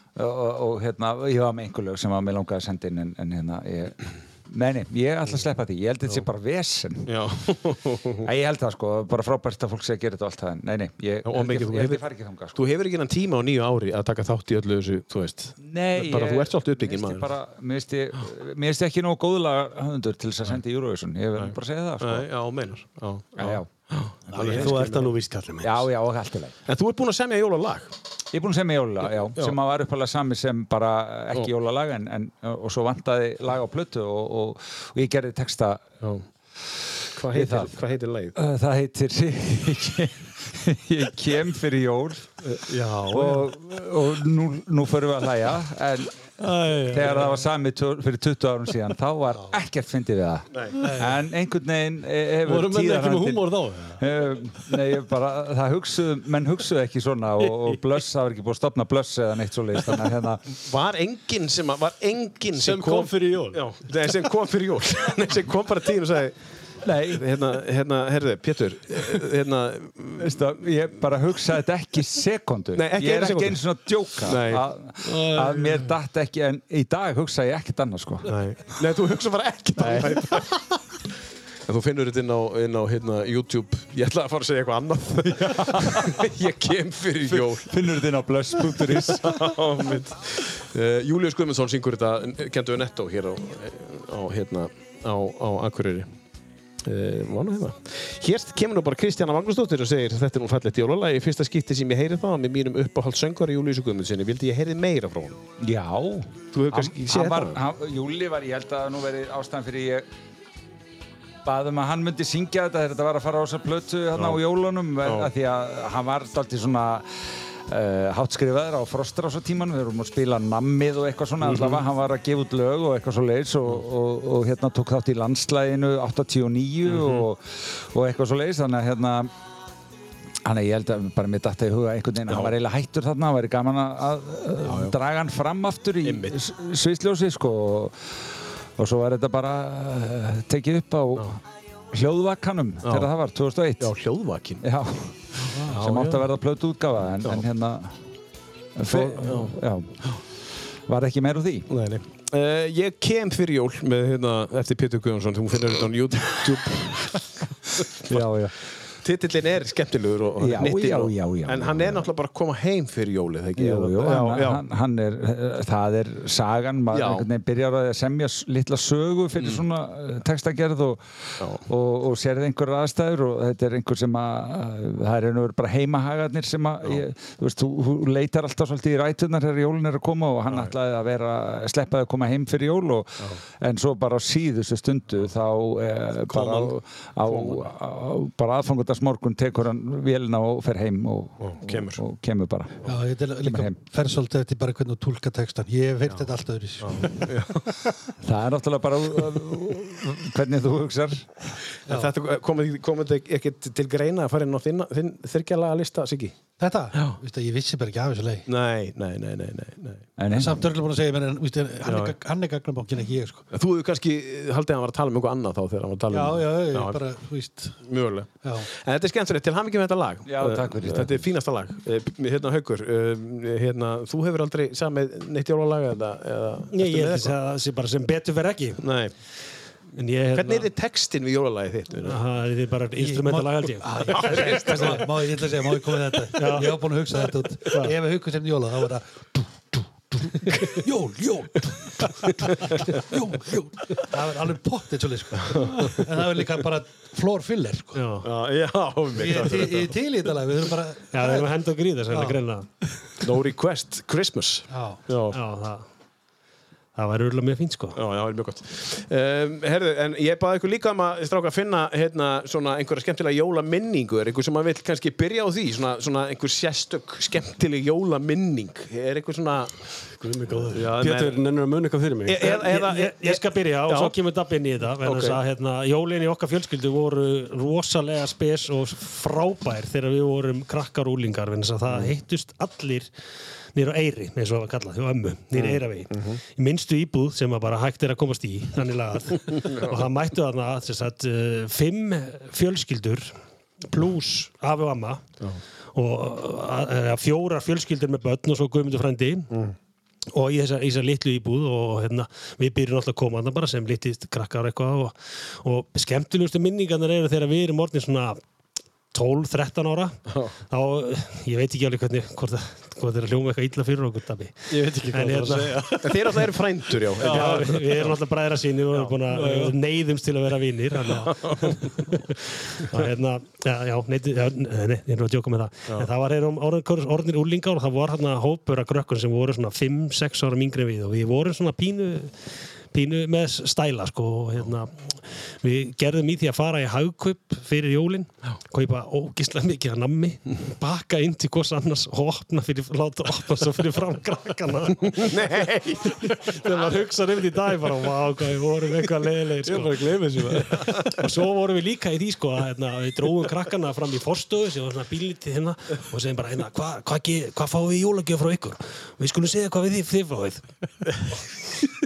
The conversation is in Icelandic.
og hérna, ég var með einhver lög sem að mér langaði að senda inn en, en hérna, ég Nei, nei, ég ætla að sleppa því, ég held þetta sé bara vesen Já. Æ, Ég held það sko, bara frábært að fólk sé að gera þetta og allt það en Nei, nei, ég, og held mikið ég, þú ég, held hefur- ég fari ekki þangað sko Þú hefur ekki enn tíma á nýju ári að taka þátt í öllu þessu, þú veist. Nei, bara, ég- þú ert svolítið uppbygginn, mér finnst ég maður. bara, Mér finnst ég- mér finnst ég ekki nógu góðlega höfundur til þess að senda í Eurovision Ég verður bara að segja það sko Nei, já, meinar. Já. Já, já, Þú ert það nú víst kallið mig. já, já, og allt í lagi En þú ert búinn að semja jólalag. Ég er búinn að segja með jóla, já, sem að var uppalega sami sem bara ekki Já. jólalag en, en, og svo vantaði lag á plötu og, og, og ég gerði texta Já. Hvað Við það. heitir, hvað heitir lagið? Uh, það heitir ég kem- ég kem fyrir jól Já. og, og nú, nú förum við að hlæja en þegar það var sami tör, fyrir 20 árum síðan þá var ekkert fyndið við það en einhvern veginn eh, hefur Voru menn ekki með tíðarhandin- húmór þá? Eh, Nei, ég bara, það hugsuðu, menn hugsuðu ekki svona og, og blöss, það var ekki búið að stopna blöss eða neitt svo þannig að hérna, Var enginn sem, að, var enginn sem, Sem kom fyrir jól. Já, nei, sem kom fyrir jól. Nei, sem kom bara tíðin og sagði, nei, hérna, hérna, herðu, Pétur, hérna, Veistu, að ég bara hugsaði þetta ekki sekundu Nei, ekki ég er einu sekúndu. ekki einu svona að djóka Nei. að- að mér datt ekki en í dag hugsaði ég ekkert annað sko nei, nei þú hugsa bara ekki það. En þú finnur þetta inn á, inn á hérna, YouTube. Ég ætla að fara að segja eitthvað annað. ég kem fyrir jól. finnur þetta inn á blöss.is uh, Július Guðmundsson syngur þetta kentu við netto hér á, á hérna á, á Akureyri uh, vana hérna hér kemur nú bara Kristjana Magnúsdóttir og segir þetta er nú fallegt jólalag í fyrsta skipti sem ég heyri það með mínum uppáhalds söngvari Július Guðmundssoni vildi ég heyri meira frá honum já Þú hefur kannski séð hann var, þetta? hann, Júli var, ég held að nú verið ástæðan fyrir ég baðum að hann myndi syngja þetta þegar þetta var að fara á þessa plötu hérna á jólunum að því að hann var dálítið svona uh, hátskrifaður á frostar á svo tíman við vorum að spila nammið og eitthvað Mhm. svona allavega hann var að gefa út lög og eitthvað svo leiðis og, og, og hérna tók þátt í landslæginu 89 Mhm. og, og eitthvað svo leiðis þannig að hérna Þannig að Ah, ég held að bara mér datta í huga einhvern veginn, hann var eiginlega hættur þarna, hann væri gaman að, að að draga hann fram aftur í svisljósi sko og, og svo var þetta bara uh, tekið upp á hljóðvakkanum þegar það var 2001 Já, hljóðvakin sem átti að verða plötu útgafa en, en hérna fór, já. var ekki meir úr því Nei, nei. Uh, ég kem fyrir jól með hérna eftir Pétur Guðjónsson þú finnur þetta á YouTube Já, já, titillin er skemmtilegur og Já, nitinn já, og- já, já, en já, hann já. er náttúrulega bara að koma heim fyrir jólið ekki? jú, jú, já, hann, já. Hann, hann er, eh, það er sagan, maður Já. Mm. einhvern veginn byrjar að semja s- litla sögu fyrir svona eh, textagerð og, og, og sérði einhverjar aðstæður og þetta er einhver sem að, eh, það er einhver bara heimahagarnir sem að, ég, þú veist, þú, þú leitar alltaf svolítið í rætunar þegar jólin er að koma og hann ætlaði að vera, sleppaði að koma heim fyrir jól og, en svo bara á síðustu stundu þá eh, bara á, á, á, á bara aðfangundarsmorgun tekur hann vélina og fer heim og, og, kemur. og kemur bara. Já, ég tel að líka heim. fer svolítið eftir bara hvernig þú tólka textan. Ég hef heyrt þetta alltaf öðru. Sko. Það er náttúrulega bara uh, hvernig þú hugsar eh, En þetta komið, komið ekkert til greina að fara inn á þinn, þinn þyrkjalaga lista, Siggi? Þetta? Já. Vistu, ég vissi bara ekki af þessu leið. Nei, nei, nei, nei, nei, nei. En eins Samt örgulega búin að segja mér, en vistu, hann, er, gag- hann er gagnabókin ekki ég, sko. Þú hefur kannski haldið að hann var að tala um einhver annað þá þegar hann var að Já, tala um já, ég bara, þú veist, Mjögulega. já. En þetta er skemmtilegt, til hamingjum með þetta lag. Já, Eh, takk fyrir. Þetta er fínasta lag. Eh, Hérna, Haukur, eh, hérna, þú hefur aldrei samið neitt jólalag eða... eða Nei, ertu ég með held eitthvað? að það sé bara sem betur verð ekki. Nei. En ég hérna- Hvernig er þið textin við jólalagið þitt? Una? Það er bara instrumentalag held ég. Á, ég ætla að segja- þess vegna- Má ég ætla að segja, má ég koma með þetta? Ég var búin að hugsa þetta út. Ef við hugum sem jóla, þá var það dú, dú, dú. Jól, jól, jól, jól. Það var alveg pottið svolítið, sko. En það var líka bara floor filler, sko. Já, Já, já, Ég mitt. er til- ég er til í þetta lag, við þurfum bara... Já, það er að henda og gríða sem Já. það greinlega. No request, Christmas. Já. Já. Já, það, það væri örgulega mjög fínt sko. Já, já, það er mjög gott. Um, herðu, en ég baði ykkur líka um að stráka að finna hérna, svona einhverja skemmtilega jólaminningu. Er einhver sem að vill kannski byrja á því? Svona, svona einhver sérstök skemmtileg jólaminning. Er einhver svona... Já, Pétur, nennir að muni eitthvað fyrir mig? E- eða, eða, ég, ég- ég skal byrja og Já. svo kemur Dabbi inn í þetta vegna Ok. þess að hérna, jólin í okkar fjölskyldu voru rosalega spes og frábær þegar við vorum krakkar og úlingar vegna þess að það hittust allir nýr á Eyri, eins og það var kallað, hjá ömmu nýr mm. Eyravegi, í minnstu íbúð sem að bara hægt er að komast í, þannig lagað og það mættu þarna sem sagt, eh, fimm fjölskyldur pluss afi og amma og að- eða fjórar fjölskyldur með börn og svo guðmundur frændi og í þessa, í þessa litlu íbúð og hérna, við byrjum alltaf að koma þarna bara sem litið krakkar eitthvað og, og skemmtilegustu minningarnar eru þegar við erum orðin svona 12-13 ára þá, ég veit ekki alveg hvernig hvort það, hvort það er að hljóma eitthvað illa fyrir okkur Dabbi. Ég veit ekki en hvað það er að hérna, segja. En þeir alltaf eru frændur, já. já, við, við erum alltaf bræðra sínir og erum búin að við neyðumst til að vera vinnir og hérna já, já, neyti, já nei, nei, ég er nú að djóka með það en það var um erum orðin, orðin úlingar og það var hérna hópur af grökkun sem voru svona 5-6 ára mingri við og við vorum svona pínu pínu með stæla sko og hérna, við gerðum í því að fara í hagkaup fyrir jólin kaupa ógislega mikið að nammi baka inn til hvers annars og opna fyrir, láta opna svo fyrir fram krakkana Nei, þegar maður hugsaði um því í dag bara, vá, hvað við vorum eitthvað leiðilegir sko. Bara gleymi þessu maður. og svo vorum við líka í því sko, að hérna, við dróðum krakkana fram í forstöðu sem var svona bílítið hérna og segjum bara, hérna, hvað hva, hva, hva fáum við í jólagjöf frá ykkur? Við skulum segja hvað við þið, þið fáið